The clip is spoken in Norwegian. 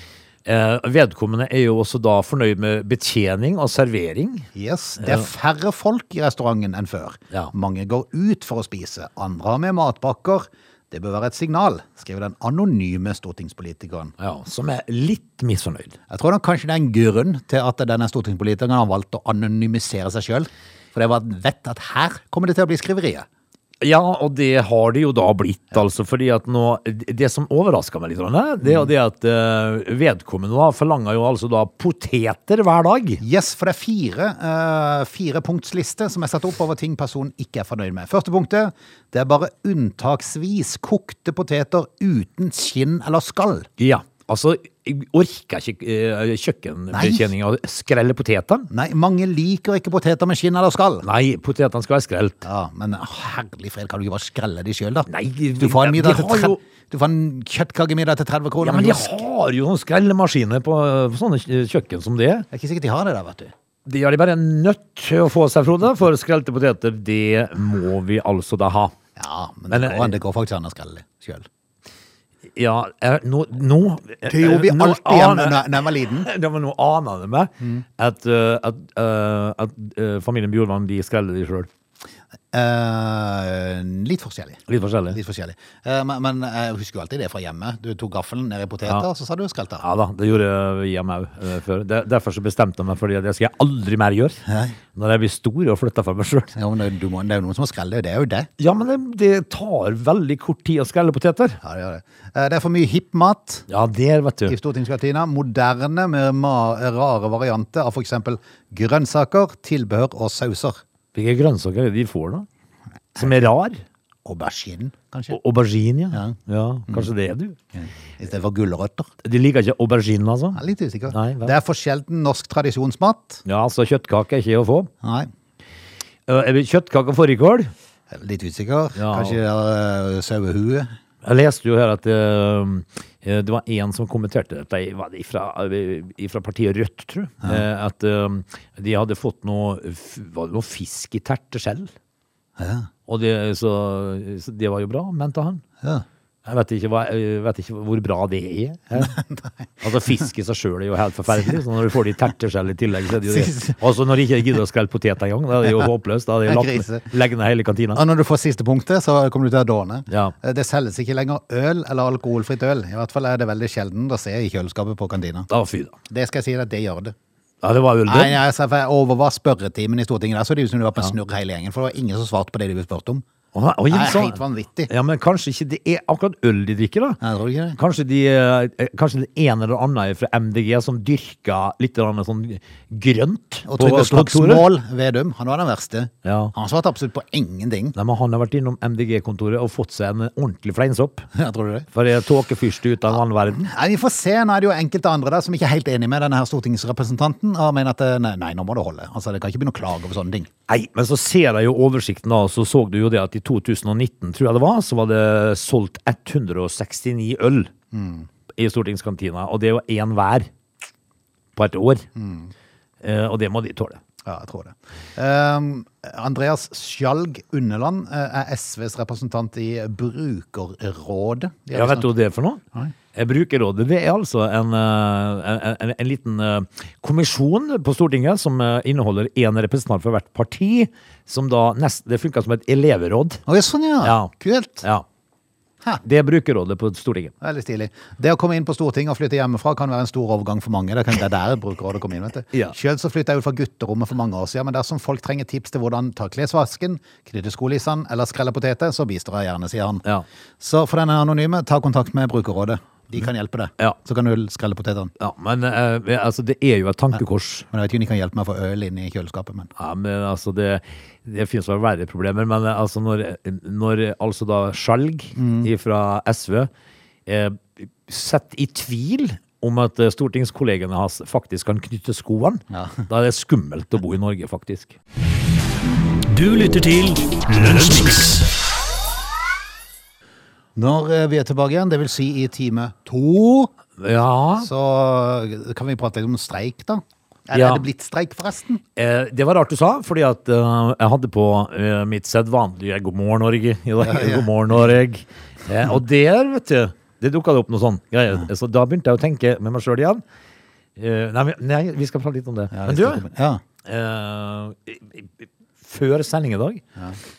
Eh, vedkommende er jo også da fornøyd med betjening og servering. Yes, det er færre folk i restauranten enn før. Ja. Mange går ut for å spise, andre har med matpakker. Det bør være et signal, skriver den anonyme stortingspolitikeren. Ja, som er litt misfornøyd. Jeg tror nok kanskje det er en grunn til at denne stortingspolitikeren har valgt å anonymisere seg sjøl. For det var vett at her kommer det til å bli skriveriet. Ja, og det har det jo da blitt, altså. fordi at nå, Det som overraska meg litt, Ronne, det er Mm. jo det at eh, vedkommende da forlanger jo altså da poteter hver dag. Yes, for det er fire eh, firepunktsliste som er satt opp over ting personen ikke er fornøyd med. Første punktet det er bare unntaksvis kokte poteter uten skinn eller skall. Ja, altså jeg orker ikke eh, kjøkkenbetjeninga å skrelle potetene. Nei, mange liker ikke poteter med skinn eller skall. Nei, potetene skal være skrelt. Ja, Men herlig fred, kan du ikke bare skrelle de sjøl, da? Nei, du får en, de middag har til tre- jo- du får en kjøttkakemiddag til 30 Ja, kroner. men men de jo, har jo sånne skrellemaskiner på, eh, på sånne kj- kjøkken som det. Det er ikke sikkert de har det der, vet du. De har de bare nødt til å få seg, Frode, for skrelte poteter, det må vi altså da ha. Ja, men, Men, det, går, eh, det går faktisk an å skrelle sjøl. Ja, eh, nå, nå Det gjorde vi eh, nå alltid hjemme aner- da da jeg var liten. Det var noe annet med at, eh, at, eh, at eh, familien Bjorvann de skreller de sjøl. Eh, litt forskjellig. Litt forskjellig. Litt forskjellig. Eh, men, men jeg husker jo alltid det fra hjemme. Du tok gaffelen ned i poteter, Ja. så sa du skrelt der. Ja da, det gjorde vi hjemme òg før. Der- Derfor så bestemte jeg meg for det. Det skal jeg aldri mer gjøre. Når jeg blir stor og flytter for meg sjøl. Ja, men det, er jo- du må, det er jo noen som har skrelt, det er jo det. Ja, men det, det tar veldig kort tid å skrelle poteter. Ja, det, gjør det. Eh, det er for mye hipp mat Ja, der, vet i du. stortingskantina. Moderne med ma rare varianter av f.eks. grønnsaker, tilbehør og sauser. Hvilke grønnsaker er det de får, da? Som er rar? Aubergine, kanskje. Au- Aubergine, ja. Ja. ja. Kanskje det er du? I stedet for gulrøtter. De liker ikke aubergine, altså? Jeg er litt usikker. Nei, vel. det er for sjelden norsk tradisjonsmat. Ja, altså kjøttkake er ikke å få. Nei. Eh, er det Kjøttkake og fårikål? jeg er Litt usikker. Ja. Kanskje det er, eh, sauehue. Jeg leste jo her at eh, eh, det var en som kommenterte dette, var det fra, partiet Rødt, tror jeg, eh, at eh, de hadde fått noe, f- var det noe fisk i terteskjell. Ja. Og det, så, så det var jo bra, mente han. Ja. Jeg vet ikke, hva, jeg vet ikke hvor bra det er. eh. altså Fisk i seg sjøl er jo helt forferdelig. Så når du får det i terteskjell i tillegg, så er det jo det. Sist- Altså når de ikke gidder å skrelle potet engang, da er det jo håpløst. Da er det jo lagt Krise. ned- legge ned hele kantina. Og når du får siste punktet, så kommer du til å dåne. Ja. Eh, Det selges ikke lenger øl eller alkoholfritt øl. I hvert fall er det veldig sjelden å se i kjøleskapet på kantina. Da fy da. Det skal jeg si deg, det gjør det. Ja, det var øl, Nei, det. jeg, sa- for jeg overvar spørretimen i Stortinget der, så det ut som du var på en snurr hele gjengen, for det var ingen som svarte på det de ble spurt om. Å, oi, Det er sånn. helt vanvittig. Ja, men kanskje ikke det er akkurat øl de drikker, da. Nei, tror du ikke det? Kanskje, de, eh, kanskje det ene eller annet er fra MDG som dyrker litt grann sånn grønt. Og på Trygve kontoret. Slagsmål, Vedum, han var den verste. Ja. Han svarte absolutt på ingenting. Nei, men han har vært innom MDG-kontoret og fått seg en ordentlig fleinsopp. Ja, tror du det? For det er tåkefyrste ut av en annen verden. Nei, Vi får se. Nå er det jo enkelte andre der som ikke er helt enig med denne her stortingsrepresentanten. og mener at eh, nei, nei, nå må det holde. Altså, Det kan ikke begynne å klage over sånne ting. Nei, men så ser jeg jo oversikten da, så så du jo det at i 2019, tror jeg det var, så var det solgt 169 øl i stortingskantina, og det er jo en hver på et år. Eh, og det må de tåle. Ja, jeg tror det. Ehm, Andreas Skjalg Unneland eh, er SVs representant i Brukerrådet. De Ja, har vet du liksom- hva det er for noe? Nei. Eh, Brukerrådet det er altså en, eh, en, en, en liten eh, kommisjon på Stortinget som eh, inneholder én representant fra hvert parti. Som da nest, det funker som et elevråd. Oi, sånn, ja. Ja. Kult. Ja. Hæ. Det er Brukerrådet på Stortinget. Veldig stilig. Det å komme inn på Stortinget og flytte hjemmefra kan være en stor overgang for mange. Det kan- det er der Brukerrådet kom inn, vet du. Ja. Selv så flytta jeg ut fra gutterommet for mange år siden, men dersom folk trenger tips til hvordan ta klesvasken, knytte skolissene eller skrelle poteter, så bistår jeg gjerne, sier han. Ja. Så for denne anonyme, ta kontakt med Brukerrådet. De kan hjelpe deg. Ja. Så kan du skrelle potetene. Ja, men eh, altså, det er jo et tankekors. Men jeg vet ikke om de kan hjelpe meg å få øl inn i kjøleskapet, men Ja, men altså, det, det finnes vel verre problemer, men eh, altså, når, når eh, altså da Skjalg Mm. fra SV eh, setter i tvil om at eh, stortingskollegene hans faktisk kan knytte skoene, Ja. da er det skummelt å bo i Norge, faktisk. Du lytter til Lunsjmix. Når eh, vi er tilbake igjen, det vil si i time to, Ja, så eh, kan vi prate litt om streik, da. Er, Ja. er det blitt streik, forresten? eh, det var rart du sa, fordi at eh, jeg hadde på eh, mitt sedvanlige God morgen, Norge. i dag. Ja, ja. God morgen, Norge. Eh, og der, vet du, det dukka det opp noe sånn greier. Så da begynte jeg å tenke med meg sjøl igjen. Eh, nei, men- nei, vi skal prate litt om det. men du, Ja. eh, i- i- før sending i dag